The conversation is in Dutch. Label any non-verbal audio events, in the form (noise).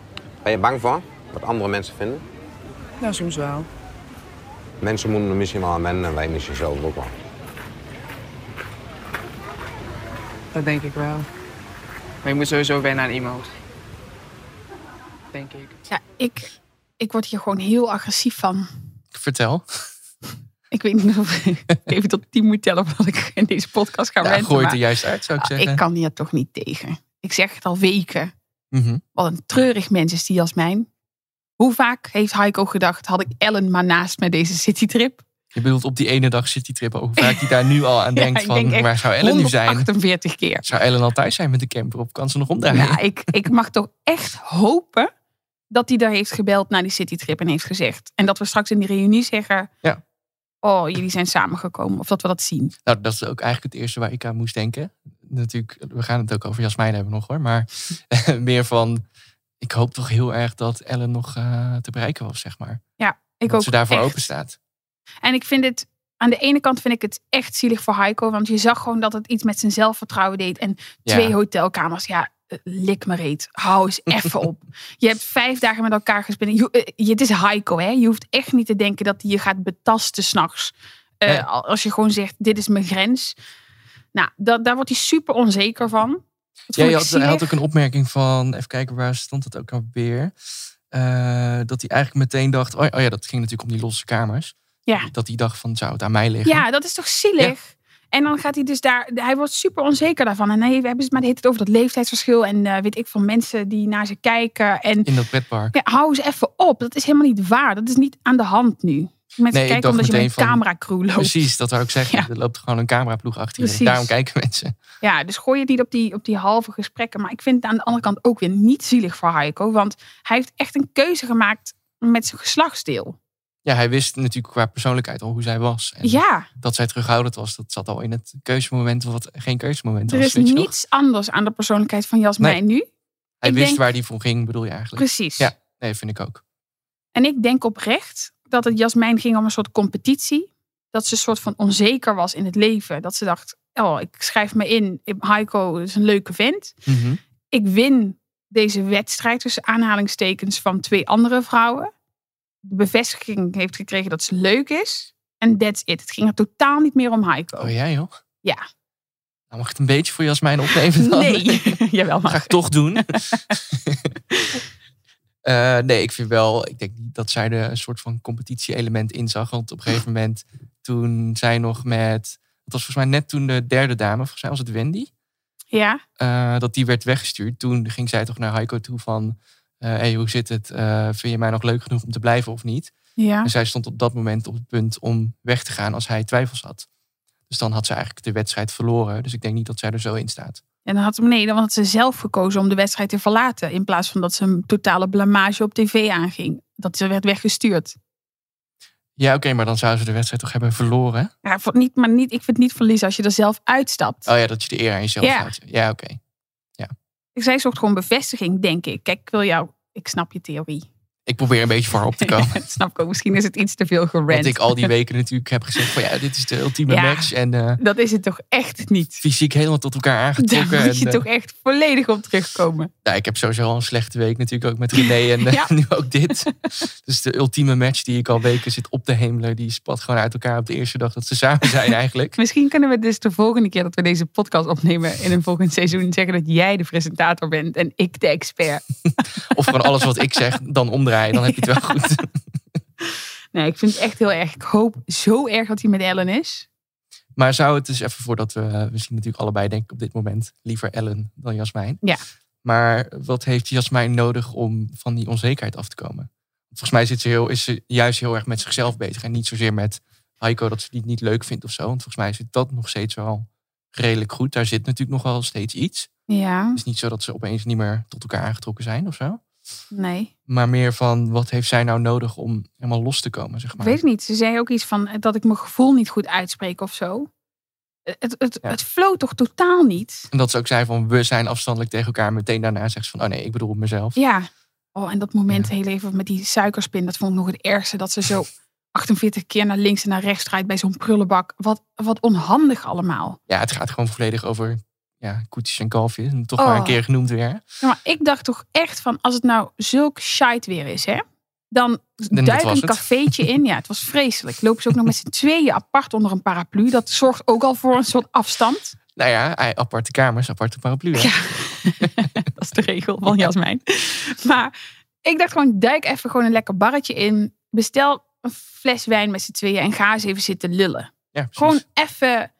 Ben je bang voor wat andere mensen vinden? Nou, soms wel. Mensen moeten er misschien wel aan wennen en wij misschien zelf ook wel. Dat denk ik wel. Maar je moet sowieso wennen aan iemand. Denk ik. Ja, ik, ik word hier gewoon heel agressief van. Vertel. Ik weet niet of (laughs) ik even tot tien moet tellen voordat ik in deze podcast ga Ja, ranten, gooi het maar- er juist uit, zou ik Ah, zeggen. Ik kan hier toch niet tegen. ik zeg het al weken, Mhm. wat een treurig mens is die Jasmijn. Hoe vaak heeft Heiko gedacht, had ik Ellen maar naast met deze citytrip? Je bedoelt op die ene dag citytrip, hoe vaak je daar nu al (laughs) aan Ja, denkt ik van, denk echt waar zou Ellen nu zijn? 148 keer. Zou Ellen al thuis zijn met de camper of kan ze nog omdraaien? Ja, ik, ik mag toch echt hopen dat hij daar heeft gebeld naar die citytrip en heeft gezegd. En dat we straks in die reunie zeggen, Ja. oh, jullie zijn samengekomen. Of dat we dat zien. (laughs) Nou, dat is ook eigenlijk het eerste waar ik aan moest denken. Natuurlijk, we gaan het ook over Jasmijn hebben nog hoor. Maar (laughs) meer van, ik hoop toch heel erg dat Ellen nog eh, te bereiken was, zeg maar. Ja, ik dat ook ze daarvoor echt. open staat. En ik vind het, aan de ene kant vind ik het echt zielig voor Heiko. Want je zag gewoon dat het iets met zijn zelfvertrouwen deed. En Ja. twee hotelkamers, ja, eh, lik me reet. Hou (laughs) eens even op. Je hebt vijf dagen met elkaar gespeeld. Je- eh, je- Het is Heiko, hè. Je hoeft echt niet te denken dat hij je gaat betasten s'nachts. Eh Nee. al- Als je gewoon zegt, dit is mijn grens. Nou, dat, daar wordt hij super onzeker van. Dat Ja, vond je ik had, hij had zielig. ook een opmerking van, even kijken waar stond dat ook alweer. Eh, dat hij eigenlijk meteen dacht, oh, oh ja, dat ging natuurlijk om die losse kamers. Ja. Dat hij dacht van, zou het aan mij liggen? Ja, dat is toch zielig? En dan gaat hij dus daar, hij wordt super onzeker daarvan. En hij, we hebben het maar de hele tijd over dat leeftijdsverschil. En eh, weet ik van mensen die naar ze kijken. En In dat (laughs) pretpark. ja, hou eens even op. Dat is helemaal niet waar. Dat is niet aan de hand nu. Mensen Nee, ik dacht kijken omdat je met meteen een van- cameracrew loopt. Precies, dat wou ik zeggen. Ja. Er loopt gewoon een cameraploeg achter je. Precies. Daarom kijken mensen. Ja, dus gooi het niet op die, op die halve gesprekken. Maar ik vind het aan de andere kant ook weer niet zielig voor Heiko. Want hij heeft echt een keuze gemaakt met zijn geslachtsdeel. Ja, hij wist natuurlijk qua persoonlijkheid al hoe zij was. En Ja, dat zij terughoudend was, dat zat al in het keuzemoment wat geen keuzemoment er was. is weet je nog? niets anders aan de persoonlijkheid van Jasmijn nu. Hij ik wist denk- waar die voor ging, bedoel je eigenlijk. Precies. Ja. Nee, vind ik ook. En ik denk oprecht dat het Jasmijn ging om een soort competitie. Dat ze een soort van onzeker was in het leven. Dat ze dacht, oh, ik schrijf me in. Heiko is een leuke vent. Mhm. Ik win deze wedstrijd tussen aanhalingstekens van twee andere vrouwen. De bevestiging heeft gekregen dat ze leuk is. En that's it. Het ging er totaal niet meer om Heiko. Oh ja, joh. Ja. Nou, mag ik het een beetje voor Jasmijn opnemen dan? (laughs) Nee. (laughs) Jawel, Dat ga maar. ik toch doen. Eh, nee, ik vind wel, ik denk niet dat zij er een soort van competitie-element in zag. Want op een gegeven moment, toen zij nog met, het was volgens mij net toen de derde dame, volgens mij was het Wendy, Ja, eh, dat die werd weggestuurd. Toen ging zij toch naar Heiko toe van, eh hey, hoe zit het? Eh, vind je mij nog leuk genoeg om te blijven of niet? ja. En zij stond op dat moment op het punt om weg te gaan als hij twijfels had. Dus dan had ze eigenlijk de wedstrijd verloren. Dus ik denk niet dat zij er zo in staat. En dan had, nee, dan had ze zelf gekozen om de wedstrijd te verlaten. In plaats van dat ze een totale blamage op tv aanging. Dat ze werd weggestuurd. Ja, oké, maar dan zou ze de wedstrijd toch hebben verloren? Ja, voor- niet, maar niet, ik vind het niet verliezen als je er zelf uitstapt. Oh ja, dat je de eer aan jezelf Ja. houdt. Ja, oké. Zij zocht gewoon bevestiging, denk ik. Kijk, ik wil jou... Ik snap je theorie. Ik probeer een beetje voor haar op te (laughs) komen. dat snap ik ook. Misschien is het iets te veel gerend. Want ik al die weken natuurlijk heb gezegd van ja, dit is de ultieme Ja. match. En eh, (laughs) Dat is het toch echt niet? fysiek helemaal tot elkaar (laughs) Daar aangetrokken. moet je en, eh, toch echt volledig op terugkomen. nou, ik heb sowieso al een slechte week natuurlijk ook met René en eh, (laughs) (laughs) Ja. nu ook dit. Dus de ultieme match die ik al weken zit op te hemelen. Die spat gewoon uit elkaar op de eerste dag dat ze samen zijn eigenlijk. Misschien kunnen we dus de volgende keer dat we deze podcast opnemen... in een volgend seizoen zeggen dat jij de presentator bent en ik de expert. Of gewoon alles wat ik zeg dan omdraaien. Dan heb je het wel goed. Nee, ik vind het echt heel erg. Ik hoop zo erg dat hij met Ellen is. Maar zou het dus even voordat we, we zien natuurlijk allebei denk ik op dit moment liever Ellen dan Jasmijn. Ja. Maar wat heeft Jasmijn nodig om van die onzekerheid af te komen? Volgens mij zit ze heel, is ze juist heel erg met zichzelf bezig en niet zozeer met Heiko dat ze die niet leuk vindt of zo. Want volgens mij zit dat nog steeds wel redelijk goed. Daar zit natuurlijk nog wel steeds iets. Ja, Het is niet zo dat ze opeens niet meer tot elkaar aangetrokken zijn of zo. nee. Maar meer van wat heeft zij nou nodig om helemaal los te komen, zeg maar. Weet ik niet. Ze zei ook iets van eh, dat ik mijn gevoel niet goed uitspreek of zo. Eh, Het, het, Ja. het floot toch totaal niet? En dat ze ook zei van we zijn afstandelijk tegen elkaar. Meteen daarna zegt ze van oh nee, ik bedoel mezelf. Ja. Oh, en dat moment heel even met die suikerspin, dat vond ik nog het ergste. Dat ze (laughs) zo 48 keer naar links en naar rechts draait bij zo'n prullenbak. Wat, wat onhandig allemaal. Ja, het gaat gewoon volledig over ja, koetjes en kalfjes. En toch maar een Oh. keer genoemd weer. Ja, maar ik dacht toch echt van, als het nou zulk shite weer is, hè? Dan dat duik was een het. cafeetje in. Ja, het was vreselijk. Lopen ze ook nog met z'n (laughs) tweeën apart onder een paraplu. Dat zorgt ook al voor een soort afstand. Nou ja, ei- aparte kamers, aparte paraplu. hè? Ja, (laughs) dat is de regel van Jasmijn. Maar ik dacht gewoon, duik even gewoon een lekker barretje in. Bestel een fles wijn met z'n tweeën en ga eens even zitten lullen. Ja, precies. Gewoon even